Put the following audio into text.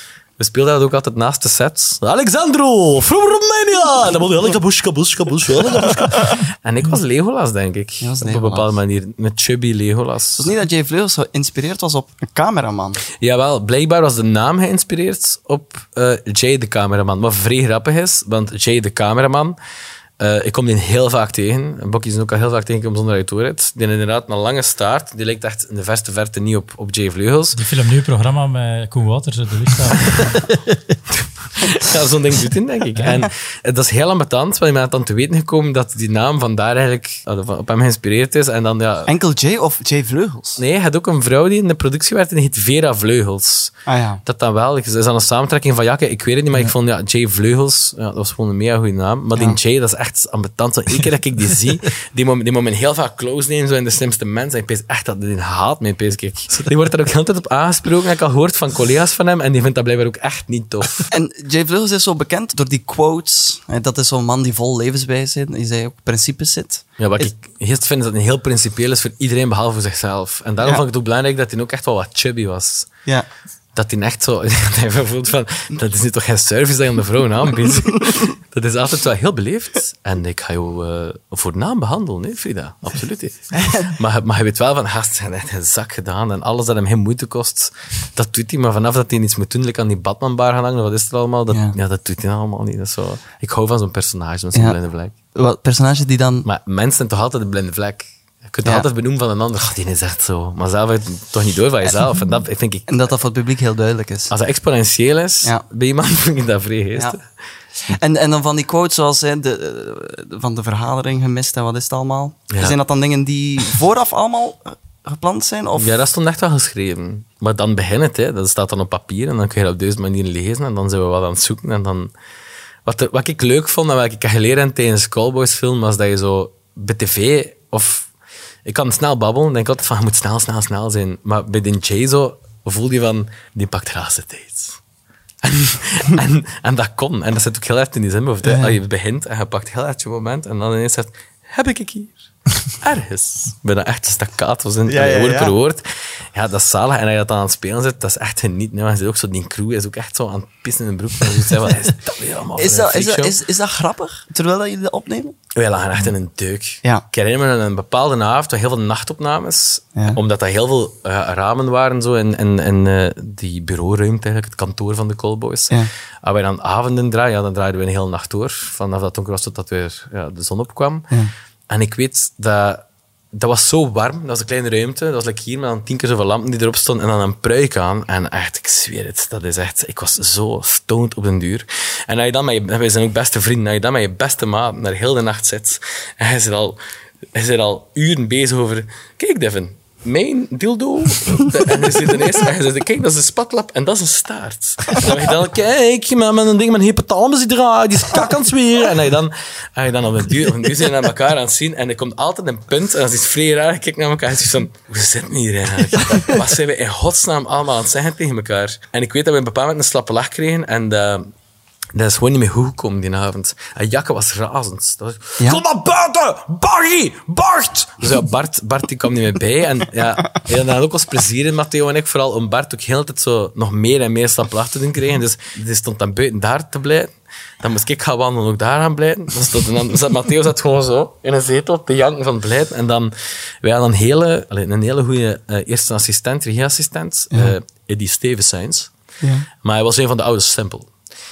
We speelden dat ook altijd naast de sets. Alexandro, from Romania! En dan moet je Alexandro Kabushka, bushka, bushka. en ik was Legolas, denk ik. was op een Legolas. bepaalde manier. Met chubby Het Legolas. was niet dat Jay Vleugels geïnspireerd was op een cameraman. Jawel, blijkbaar was de naam geïnspireerd op eh, Jay de cameraman. Wat vrij grappig is, want Jay de cameraman... eh, ik kom die heel vaak tegen. Bokkie is ook al heel vaak tegengekomen zonder dat je het door hebt. Die heeft inderdaad een lange staart. Die lijkt echt in de verste verte niet op, op Jay Vleugels. Die film nu programma met Koen Wouters, de luchthaven. Ja, zo'n ding doet hij, denk ik. En eh, dat is heel ambetant, want je bent dan te weten gekomen dat die naam vandaar eigenlijk eh, van- op hem geïnspireerd is. En dan, ja, Enkel Jay of Jay Vleugels? Nee, hij had ook een vrouw die in de productie werkte en die heet Vera Vleugels. Ah ja. Dat dan wel. Is dat een samentrekking van Jakke? Ik weet het niet, maar ik vond ja, Jay Vleugels, ja, dat was gewoon een mega goede naam. Maar die Jay, dat is echt ambetant. Zo, Eén keer dat ik die zie, die moet die moet men heel vaak close nemen, zo in de slimste mens. En ik pees echt dat die haat mee, pees ik. Die wordt er ook altijd op aangesproken. Heb ik al gehoord van collega's van hem en die vindt dat blijkbaar ook echt niet tof. En Jay Vleugels is zo bekend door die quotes. Hè, Dat is zo'n man die vol levenswijs is, die zei ook principes zit. Ja, wat Is- ik eerst vind is dat hij heel principieel is voor iedereen behalve voor zichzelf. En daarom Ja. vond ik het ook belangrijk dat hij ook echt wel wat chubby was. Ja. dat hij echt zo dat hij voelt van dat is nu toch geen service dat je aan de vrouwen aanbiedt. dat is altijd wel heel beleefd. En ik ga jou eh, voornaam behandelen, hè, Frida. Absoluut. hè. maar, maar je weet wel van gast zijn echt een zak gedaan en alles dat hem geen moeite kost, dat doet hij. Maar vanaf dat hij iets moet doen, like aan die Batmanbar gaan hangen, wat is er allemaal? Dat, Ja. ja. dat doet hij allemaal niet. Dat is zo, ik hou van zo'n personage met zo'n Ja. blinde vlek. Wat personage die dan... Maar mensen zijn toch altijd een blinde vlek. Je kunt Ja. het altijd benoemen van een ander. "Ah, die is echt zo. Maar zelf heb je het toch niet door van jezelf. En dat vind ik En dat dat voor het publiek heel duidelijk is. als dat exponentieel is Ja. bij iemand, vind ik dat vrij geestig. Ja. En, en dan van die quotes zoals hè, de, eh, van de vergadering gemist en wat is het allemaal. Ja. Zijn dat dan dingen die vooraf allemaal eh, gepland zijn? Of... Ja, dat stond echt wel geschreven. Maar dan begint het, hè. dat staat dan op papier en dan kun je dat op deze manier lezen en dan zijn we wat aan het zoeken. En dan... wat, er- wat ik leuk vond en wat ik heb geleerd tijdens Callboys film was dat je zo bij tv of... Ik kan snel babbelen, dan denk ik altijd van je moet snel, snel, snel zijn. Maar bij de Jay zo voel je van, die pakt de laatste tijd. En, en, en dat kon. En dat zit ook heel erg in die zin. Of de, als je begint en je pakt heel erg je moment en dan ineens zegt, heb ik ik hier? Ergens. Bijna echt staccato's in Ja, ja, woord ja. per woord. Ja, dat is zalig. En als je dat dan aan het spelen zit, dat is echt geniet. Nee, maar je ziet ook zo, die crew is ook echt zo aan het pissen in de broek. En zoiets, hè, wat is dat weer allemaal Is voor een dat, is, dat, freakshow? is, is dat grappig, terwijl dat jullie dat opnemen? Wij lagen echt in een deuk. Ja. Ik herinner me een bepaalde avond, heel veel nachtopnames, Ja. omdat dat heel veel eh, ramen waren zo in, in, in eh, die bureauruimte, eigenlijk, het kantoor van de Callboys. Ja. Als wij dan avonden draaien, ja, dan draaiden we een hele nacht door, vanaf dat donker was tot dat weer ja, de zon opkwam. En ik weet dat... Dat was zo warm, dat was een kleine ruimte. Dat was like hier met dan tien keer zoveel lampen die erop stonden en dan een pruik aan. En echt, ik zweer het, dat is echt... Ik was zo stoned op den duur. En als je dan met je... Wij zijn ook beste vrienden. Als je dan met je beste maat naar heel de nacht zit en hij zit al, hij zit al uren bezig over... Kijk, Devin, mijn dildo... en je zit ineens... En je zegt, kijk, dat is een spatlap en dat is een staart. En dan denk je dan, kijk, met, met een ding met een hypothalamus die draait, die is kak aan het zweren. En dan, je dan, en je dan op een duur, op een duur zijn we naar elkaar aan het zien. En er komt altijd een punt, en dat is iets vrij raar. Ik kijk naar elkaar en het is van, hoe zitten we hier eigenlijk? Wat zijn we in godsnaam allemaal aan het zeggen tegen elkaar? En ik weet dat we op een bepaald moment een slappe lach kregen. En eh, dat is gewoon niet meer goed gekomen die avond. En Jakke was razend. Dat was, Ja? Kom maar buiten! Barry! Bart! Dus ja, Bart, Bart die kwam niet meer bij. En ja, we hadden daar ook als plezier in, Matteo en ik, vooral om Bart ook heel de tijd zo nog meer en meer slaplach te doen krijgen. Dus die stond dan buiten daar te blijven. Dan moest ik gaan wandelen, ook daar gaan blijven. Dus dat, en dan zat Matteo zat gewoon zo in een zetel te janken van blijven. En dan, wij hadden een hele, allee, een hele goede eh, eerste assistent, regieassistent, eh Eddie Stevensijns. Maar hij was een van de oude stempel.